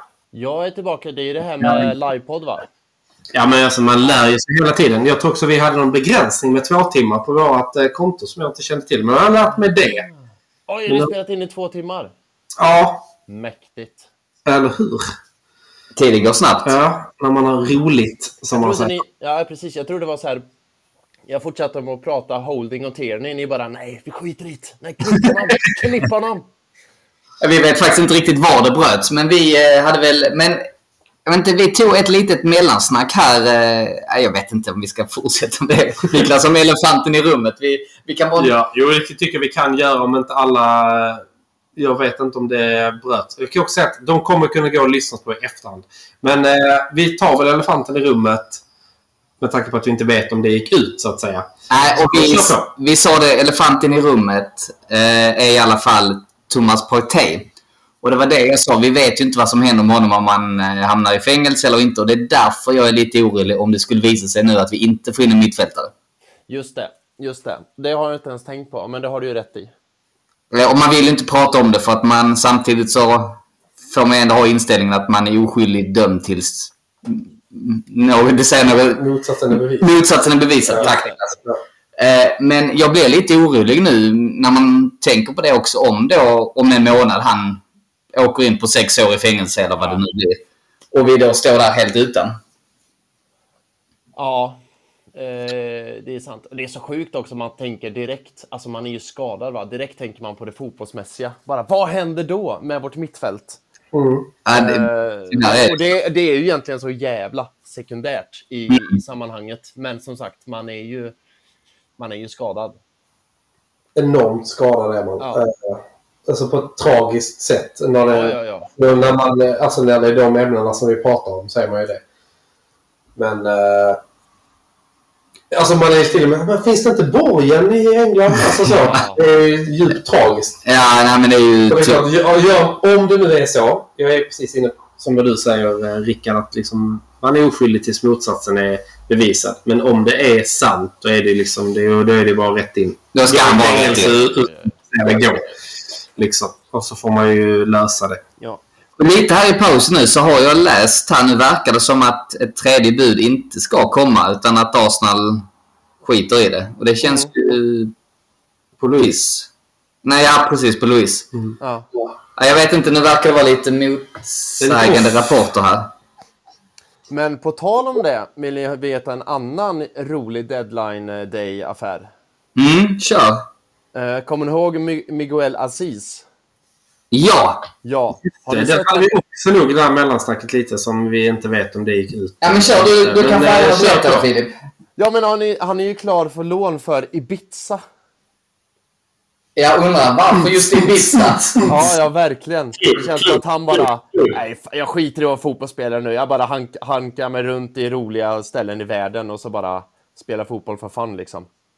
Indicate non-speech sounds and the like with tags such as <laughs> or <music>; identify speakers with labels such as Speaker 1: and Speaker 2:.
Speaker 1: Jag är tillbaka. Det är ju det här med livepodd, va?
Speaker 2: Ja, men alltså, man lär ju sig hela tiden. Jag tror också vi hade någon begränsning med två timmar på vårt eh, konto som jag inte kände till. Men jag har lärt mig det.
Speaker 1: Oj, har ni spelat in i två timmar?
Speaker 2: Ja,
Speaker 1: Mäktigt.
Speaker 2: eller hur?
Speaker 3: Tiden går snabbt.
Speaker 2: Ja, när man har roligt, som man
Speaker 1: Trodde
Speaker 2: säger.
Speaker 1: ni, ja, precis. Jag tror det var så här. Jag fortsatte med att prata holding och tierney. Ni bara nej, vi skiter i det. Nej, klipp honom. klipp honom.
Speaker 3: Vi vet faktiskt inte riktigt var det bröts, men vi eh, hade väl... Men, jag vet inte, vi tog ett litet mellansnack här. eh, nej, Jag vet inte om vi ska <laughs> fortsätta med det. Niklas som elefanten i rummet. Vi, vi kan bara...
Speaker 2: Ja, jo, det tycker jag vi kan göra om inte alla... eh, Jag vet inte om det bröt. Jag kan också säga att de kommer kunna gå och lyssna på i efterhand. Men eh, vi tar väl elefanten i rummet med tanke på att vi inte vet om det gick ut, så att säga.
Speaker 3: Nej, och vi,
Speaker 2: Så, så.
Speaker 3: vi sa det, elefanten i rummet eh, är i alla fall Thomas Partey. Och det var det jag sa, vi vet ju inte vad som händer med honom om han eh, hamnar i fängelse eller inte. Och det är därför jag är lite orolig om det skulle visa sig nu att vi inte får in en mittfältare.
Speaker 1: Just det, just det. Det har jag inte ens tänkt på, men det har du ju rätt i.
Speaker 3: Eh, Och man vill ju inte prata om det för att man samtidigt så får man ändå ha inställningen att man är oskyldigt dömd tills... No, det säger något.
Speaker 2: Motsatsen Alltså, är bevis.
Speaker 3: Motsatsen är bevisad. Tack Eh, Men jag blir lite orolig nu när man tänker på det också om då om en månad han åker in på sex år i fängelse eller vad det nu blir. Och vi då står där helt utan.
Speaker 1: Ja, eh, det är sant. Det är så sjukt också man tänker direkt. Alltså man är ju skadad va. Direkt tänker man på det fotbollsmässiga. Bara vad händer då med vårt mittfält?
Speaker 2: Mm.
Speaker 3: Ja, det, det där
Speaker 1: Eh,
Speaker 3: är-
Speaker 1: och det, det är ju egentligen så jävla sekundärt i, i sammanhanget. Men som sagt, man är ju, man är ju skadad.
Speaker 2: Enormt skadad är man.
Speaker 1: Ja.
Speaker 2: Eh, Alltså på ett tragiskt sätt. När det,
Speaker 1: Ja, ja, ja.
Speaker 2: Då När, man, eh, alltså när det är de ämnena som vi pratar om säger man ju det. Men... Eh, alltså man är ju till och med... Men finns det inte borgen i England? Alltså så. Det är ju djupt tragiskt.
Speaker 3: Ja, nej, men det är ju...
Speaker 2: Och det är klart, ja, ja, om det nu är så. Jag är precis inne på, som vad du säger eh, Rickard, att liksom, man är oskyldig tills motsatsen är bevisad. Men om det är sant, då är det, liksom, det, då är det bara rätt in.
Speaker 3: Då ska han vara rätt in.
Speaker 2: Det går. Liksom. Och så får man ju lösa det.
Speaker 1: Ja.
Speaker 3: Och Lite här i pausen nu så har jag läst här, nu verkar det som att ett tredje bud inte ska komma utan att Arsenal skiter i det. Och det känns ju...
Speaker 2: På
Speaker 3: Louis. Nej, ja precis, på Louis.
Speaker 2: Mm.
Speaker 1: Ja.
Speaker 3: Ja, Jag vet inte, nu verkar det vara lite motsägande rapporter här.
Speaker 1: Men på tal om det, vill ni veta en annan rolig deadline day-affär?
Speaker 3: Mm, kör.
Speaker 1: Eh, kommer ni ihåg Mi- Miguel Aziz?
Speaker 3: Ja!
Speaker 1: Ja. Har
Speaker 2: Det
Speaker 1: ni
Speaker 2: där
Speaker 1: sett
Speaker 2: hade vi också nog det här mellansnacket lite som vi inte vet om det gick ut.
Speaker 3: Ja men kör, du, du
Speaker 2: Men,
Speaker 3: kan få
Speaker 2: eh,
Speaker 3: höra
Speaker 2: kör
Speaker 3: berätta
Speaker 2: på.
Speaker 3: det Filip.
Speaker 1: Ja, men han är, han är ju klar för lån för Ibiza.
Speaker 3: Jag undrar varför
Speaker 2: <laughs>
Speaker 3: just Ibiza?
Speaker 1: Ja, ja, verkligen. Det känns som att han bara... Nej, fa- jag skiter i att vara fotbollsspelare nu. Jag bara hank, hankar mig runt i roliga ställen i världen och så bara spelar fotboll för fun, liksom.